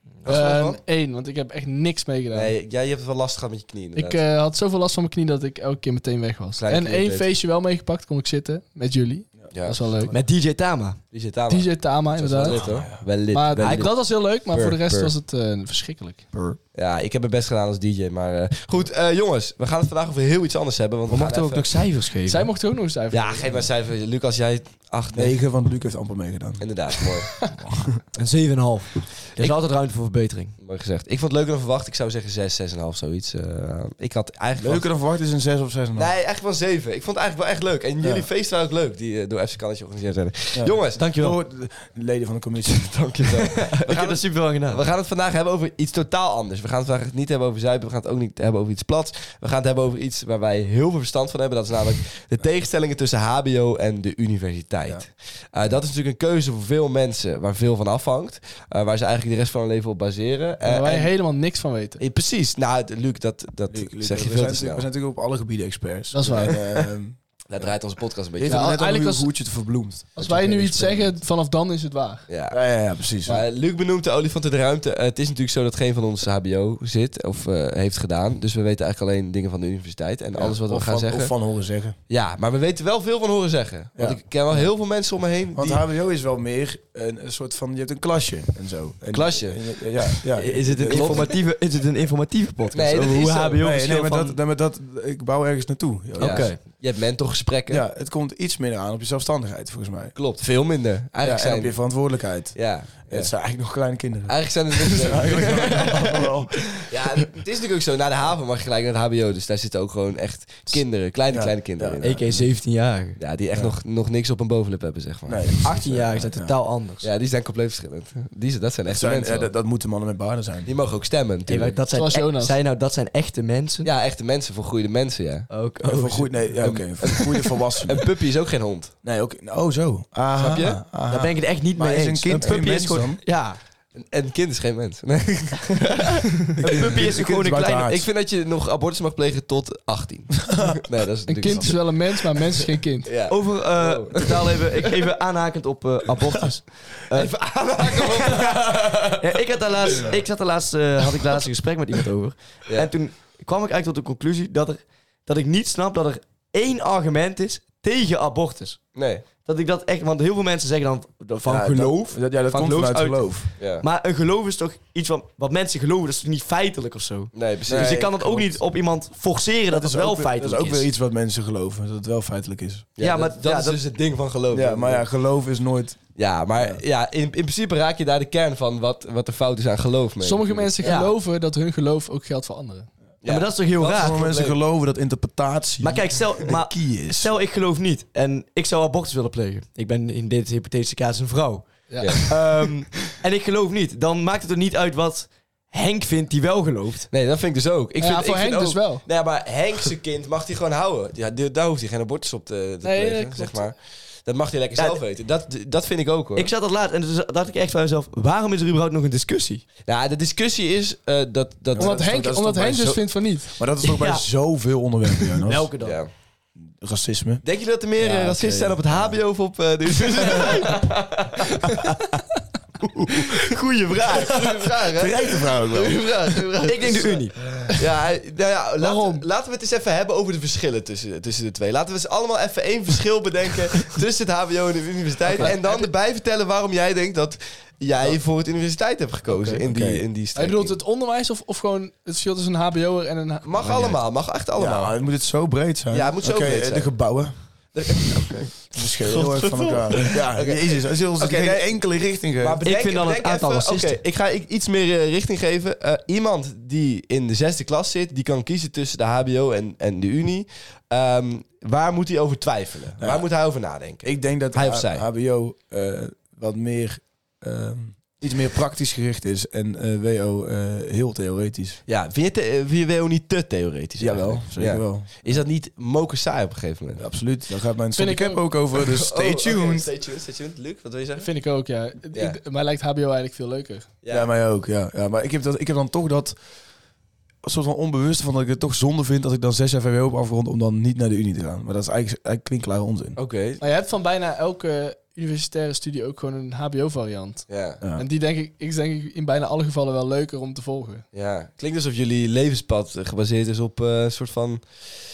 Wat Ehm, vond je ervan? Eén, want ik heb echt niks meegedaan. nee, jij hebt het wel lastig gehad met je knieën. Ik inderdaad. eh, had zoveel last van mijn knie dat ik elke keer meteen weg was. Kleine En knie één update. feestje wel meegepakt, kon ik zitten met jullie. ja. eh, Dat is wel leuk. Met DJ Tama. Die zit daar. DJ Tama, Dat is wel inderdaad. lit, hoor. Wel lit. Maar wel hij- lit. dat was heel leuk, maar Purr, voor de rest purr. was het eh, verschrikkelijk. Ja, ik heb mijn best gedaan als DJ. Maar eh, goed, eh, jongens, we gaan het vandaag over heel iets anders hebben. Want We gaan mochten ook even- nog cijfers geven. Zij mocht ook nog eens even. Ja, geef maar cijfer. Lucas, jij 8, 9. 9 van Luc heeft amper meegedaan. Inderdaad, mooi. Een 7,5. Er is altijd ruimte voor verbetering. mooi gezegd. Ik vond het leuker dan verwacht. Ik zou zeggen 6, 6,5, zoiets. Eh, ik had eigenlijk... Leuker dan verwacht is een 6 of 6,5. Nee, eigenlijk wel 7. Ik vond het eigenlijk wel echt leuk. En Ja. jullie feest waren ook leuk, die eh, door FC Cannetje georganiseerd werden. Ja. Jongens, Dankjewel. Door Oh, de leden van de commissie. dankjewel. ik heb dat super lang gedaan. We gaan het vandaag hebben over iets totaal anders. We gaan het vandaag niet hebben over zuipen. We gaan het ook niet hebben over iets plats. We gaan het hebben over iets waar wij heel veel verstand van hebben. Dat is namelijk de tegenstellingen tussen HBO en de universiteit. Eh, dat is natuurlijk een keuze voor veel mensen waar veel van afhangt. eh, waar ze eigenlijk de rest van hun leven op baseren. Eh, Waar wij en- helemaal niks van weten. eh, precies. Nou, het- Luc, dat, dat Luc, Luc, zeg je we veel zijn te natuurlijk- snel. We zijn natuurlijk op alle gebieden experts. Dat is waar. En, ehm, Daar draait onze podcast Dit een beetje Ja, ja, net eigenlijk al als- hoe goed je het verbloemt. Als wij nu iets zeggen, vanaf dan is het waar. om. Ja. Ja, ja, ja, precies. Maar Luc benoemt de olifant in de ruimte. Eh, het is natuurlijk zo dat geen van ons HBO zit of eh, heeft gedaan. Dus we weten eigenlijk alleen dingen van de universiteit. En alles wat we Of gaan van- zeggen. Of van horen zeggen. Ja, maar we weten wel veel van horen zeggen. Want Ja. ik ken wel heel veel mensen om me heen. Want die... HBO is wel meer een, een soort van, je hebt een klasje en zo. En- Klasje? en je- ja, ja. Is het, een Ik vond- informatieve, is het een informatieve podcast? Nee, dat Over is hoe zo. HBO Nee, verschil nee, maar van... dat, nee, maar dat, ik bouw ergens naartoe. Ja, Ja. Oké. Je hebt mentorgesprekken. Ja, het komt iets minder aan op je zelfstandigheid, volgens mij. Klopt, veel minder. Ja, Eigenlijk en zijn op je verantwoordelijkheid. Ja. ja. Het zijn eigenlijk nog kleine kinderen. Eigenlijk zijn het Het zijn eigenlijk nog- Oh, Ja, het is natuurlijk ook zo. Naar de haven mag je gelijk naar het HBO. Dus daar zitten ook gewoon echt kinderen, kleine, Ja, kleine ja. kinderen in. EK 17-jarige. Ja, die echt nog, nog niks op een bovenlip hebben, zeg maar. Nee, precies. 18-jarigen zijn Ja. totaal anders. Ja, die zijn compleet verschillend. Die, zijn- dat zijn Het echte zijn, mensen. ja, dat, dat moeten mannen met baarden zijn. Die mogen ook stemmen, Nee, maar natuurlijk. dat zijn, Zoals e- Jonas. zijn nou, dat zijn echte mensen. Ja, echte mensen, volgroeide mensen, ja. Ook, Een ook- vergoeid, nee, Ehm, ja, oké, een vergoeide volwassene. Een puppy is ook geen hond. Nee, oké, oh zo. Aha, Snap je? aha. Daar ben ik het echt niet Maar mee is eens. een kind geen puppy mens dan? Ja, En een kind is geen mens. Nee. een puppy kind is gewoon is een buiten kleine... haar. Ik vind dat je nog abortus mag plegen tot 18. nee, dat is Een natuurlijk kind is wel een mens, maar een mens is geen kind. Ja. Over, eh, Wow. totaal even, ik even aanhakend op eh, abortus. Eh, Even aanhaken, man. Ja, ik had daar laatst, ik zat daar laatst, eh, had ik daar laatst een gesprek met iemand over. Ja. En toen kwam ik eigenlijk tot de conclusie dat, er, dat ik niet snap dat er één argument is tegen abortus. Nee. Dat ik dat echt, want heel veel mensen zeggen dan van Ja, dat- geloof. Dat, ja, dat Van komt geloof vanuit uit- geloof. Ja. Maar een geloof is toch iets van, wat mensen geloven, dat is toch niet feitelijk of zo? Nee, precies. dus je Nee, kan dat ook klopt. niet op iemand forceren dat, het wel ook weer- feitelijk Dat is ook weer iets wat mensen geloven, dat het wel feitelijk is. Ja, Ja, maar maar- dat, ja, is dat- dus het ding van geloof. Ja, maar ja, geloof is nooit... Ja, maar ja, in, in principe raak je daar de kern van wat, wat er fout is aan geloof mee. Sommige mensen Ja. geloven dat hun geloof ook geldt voor anderen. Ja, maar dat is toch heel raar? Sommige mensen geloven dat interpretatie Maar kijk, stel, maar, key is. stel ik geloof niet en ik zou abortus willen plegen. Ik ben in dit hypothetische casus een vrouw. Ja. Ja. Ehm, en ik geloof niet. Dan maakt het er niet uit wat Henk vindt die wel gelooft. Nee, dat vind ik dus ook. Ik Ja, vind, voor ik Henk vind dus ook- wel. Nee, maar Henk zijn kind mag hij gewoon houden. Ja, die- daar hoeft hij geen abortus op te, te Nee, plegen, dat klopt. zeg maar. Dat mag hij lekker Ja, zelf weten. Dat, dat vind ik ook hoor. Ik zat dat laat en toen dacht ik echt bij mezelf: waarom is er überhaupt nog een discussie? Ja, de discussie is eh, dat... dat Omdat dat is Henk, toch- dat is omdat toch bij Henk dus zo- vindt van niet. Maar dat is ook bij Ja. zoveel onderwerpen, Jonas. Welke dan? ja. Racisme. Denk je dat er meer Ja, eh, racisten oké. zijn op het HBO of op eh, de Goeie vraag. Goeie vraag, hè? Terechte vraag ook wel. Goeie vraag, goeie vraag. Ik denk de Unie. Ja, nou ja, laten, Waarom? laten we het eens even hebben over de verschillen tussen, tussen de twee. Laten we eens allemaal even één verschil bedenken tussen het HBO en de universiteit. En dan erbij vertellen waarom jij denkt dat jij voor het universiteit hebt gekozen in die, Oké. in die Hij strekking. bedoelt het onderwijs of, of gewoon het verschil tussen een hbo'er en een... h- Mag allemaal, mag echt Oh, Ja, allemaal. het moet het zo breed zijn. Ja, het moet zo Oké, breed zijn. De gebouwen. Het verschilt heel erg van elkaar. Ja, jezus. Als je ons Oké, geen nee. enkele richting geeft. Maar bedenk- vind dan bedenk een aantal even- racisten. Oké, ik ga i- iets meer eh, richting geven. Eh, iemand die in de zesde klas zit, die kan kiezen tussen de HBO en, en de Unie. Ehm, waar moet hij over twijfelen? Ja. Waar moet hij over nadenken? ik denk dat Hij of H- zij. HBO eh, wat meer... ehm, iets meer praktisch gericht is. En eh, WO eh, heel theoretisch. Ja, vind je, te- eh, vind je WO niet te theoretisch? Jawel, eigenlijk? zeker Ja. wel. Is dat niet moker saai op een gegeven moment? Absoluut. Daar gaat mijn Vind ik ik heb ook over. Dus stay tuned. Oh, stay tuned, stay tuned. Luc, wat wil je zeggen? Vind ik ook, ja. Ja. Ik- mij lijkt hbo eigenlijk veel leuker. Ja, mij ook. Ja. ja maar ik heb, dat, ik heb dan toch dat soort van onbewust van dat ik het toch zonde vind dat ik dan zes jaar VWO heb afgerond om dan niet naar de Unie te gaan. Maar dat is eigenlijk, eigenlijk klinkklare onzin. Oké. Maar je hebt van bijna elke universitaire studie ook gewoon een hbo-variant. Ja. Ja. En die denk ik, is denk ik in bijna alle gevallen wel leuker om te volgen. ja. Klinkt alsof jullie levenspad eh, gebaseerd is op eh, een soort van...